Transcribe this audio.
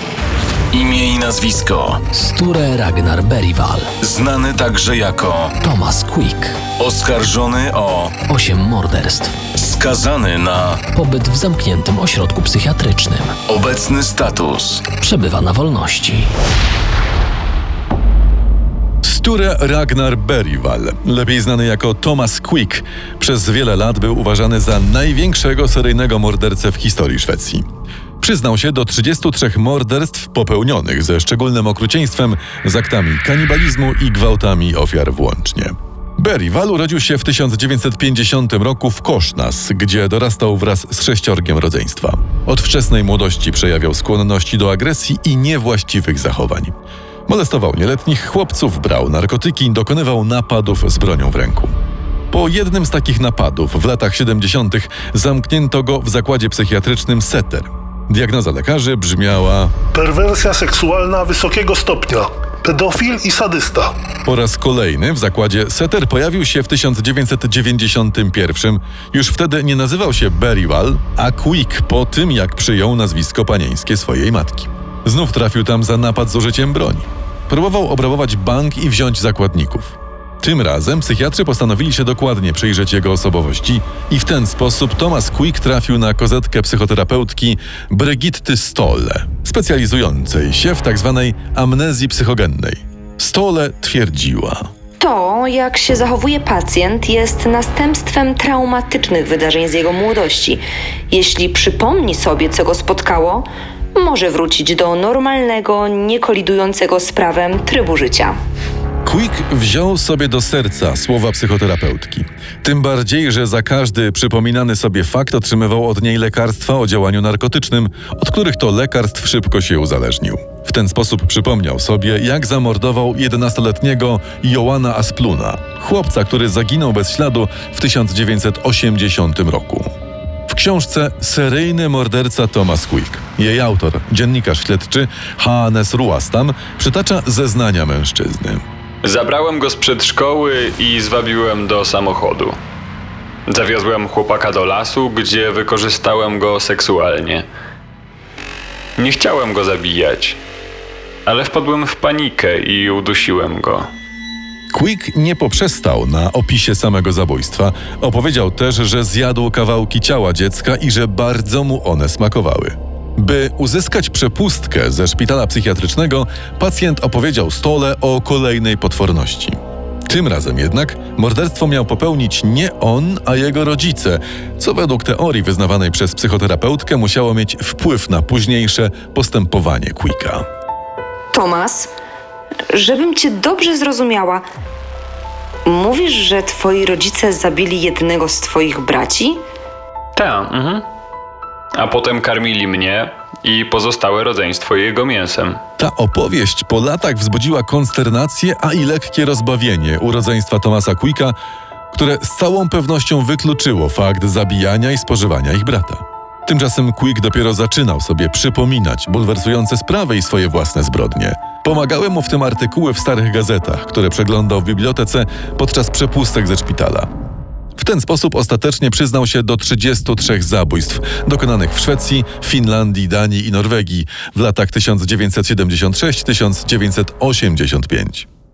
Imię i nazwisko. Sture Ragnar Berival. Znany także jako Thomas Quick. oskarżony o Osiem morderstw. skazany na Pobyt w zamkniętym ośrodku psychiatrycznym. obecny status. Przebywa na wolności. Sture Ragnar Berival, lepiej znany jako Thomas Quick, przez wiele lat był uważany za największego seryjnego mordercę w historii Szwecji. Przyznał się do 33 morderstw popełnionych ze szczególnym okrucieństwem, z aktami kanibalizmu i gwałtami ofiar włącznie. Berival urodził się w 1950 roku w Kosznas, gdzie dorastał wraz z sześciorgiem rodzeństwa. Od wczesnej młodości przejawiał skłonności do agresji i niewłaściwych zachowań. Molestował nieletnich chłopców, brał narkotyki, dokonywał napadów z bronią w ręku. Po jednym z takich napadów w latach 70. zamknięto go w zakładzie psychiatrycznym Setter. Diagnoza lekarzy brzmiała Perwersja seksualna wysokiego stopnia. Pedofil i sadysta. po raz kolejny w zakładzie Setter pojawił się w 1991. Już wtedy nie nazywał się Berival, a Quick po tym, jak przyjął nazwisko panieńskie swojej matki. Znów trafił tam za napad z użyciem broni. Próbował obrabować bank i wziąć zakładników. Tym razem psychiatrzy postanowili się dokładnie przyjrzeć jego osobowości i w ten sposób Thomas Quick trafił na kozetkę psychoterapeutki Brigitty Stolle, specjalizującej się w tzw. amnezji psychogennej. Stolle twierdziła, To, jak się zachowuje pacjent, jest następstwem traumatycznych wydarzeń z jego młodości. Jeśli przypomni sobie, co go spotkało, może wrócić do normalnego, niekolidującego z prawem trybu życia. Quick wziął sobie do serca słowa psychoterapeutki. Tym bardziej, że za każdy przypominany sobie fakt otrzymywał od niej lekarstwa o działaniu narkotycznym, od których to lekarstw szybko się uzależnił. W ten sposób przypomniał sobie, jak zamordował 11-letniego Joana Aspluna, chłopca, który zaginął bez śladu w 1980 roku. W książce Seryjny morderca Thomas Quick. Jej autor, dziennikarz śledczy Hannes Ruastam, przytacza zeznania mężczyzny. Zabrałem go z przedszkoły i zwabiłem do samochodu. Zawiozłem chłopaka do lasu, gdzie wykorzystałem go seksualnie. Nie chciałem go zabijać, ale wpadłem w panikę i udusiłem go. Quick nie poprzestał na opisie samego zabójstwa. Opowiedział też, że zjadł kawałki ciała dziecka i że bardzo mu one smakowały. By uzyskać przepustkę ze szpitala psychiatrycznego, pacjent opowiedział stole o kolejnej potworności. Tym razem jednak morderstwo miał popełnić nie on, a jego rodzice, co według teorii wyznawanej przez psychoterapeutkę musiało mieć wpływ na późniejsze postępowanie Quicka. Tomas, żebym cię dobrze zrozumiała, mówisz, że twoi rodzice zabili jednego z twoich braci? Ta, mhm. A potem karmili mnie i pozostałe rodzeństwo jego mięsem. Ta opowieść po latach wzbudziła konsternację, a i lekkie rozbawienie u rodzeństwa Thomasa Quicka, które z całą pewnością wykluczyło fakt zabijania i spożywania ich brata. Tymczasem Quick dopiero zaczynał sobie przypominać bulwersujące sprawy i swoje własne zbrodnie. Pomagały mu w tym artykuły w starych gazetach, które przeglądał w bibliotece podczas przepustek ze szpitala. W ten sposób ostatecznie przyznał się do 33 zabójstw dokonanych w Szwecji, Finlandii, Danii i Norwegii w latach 1976-1985.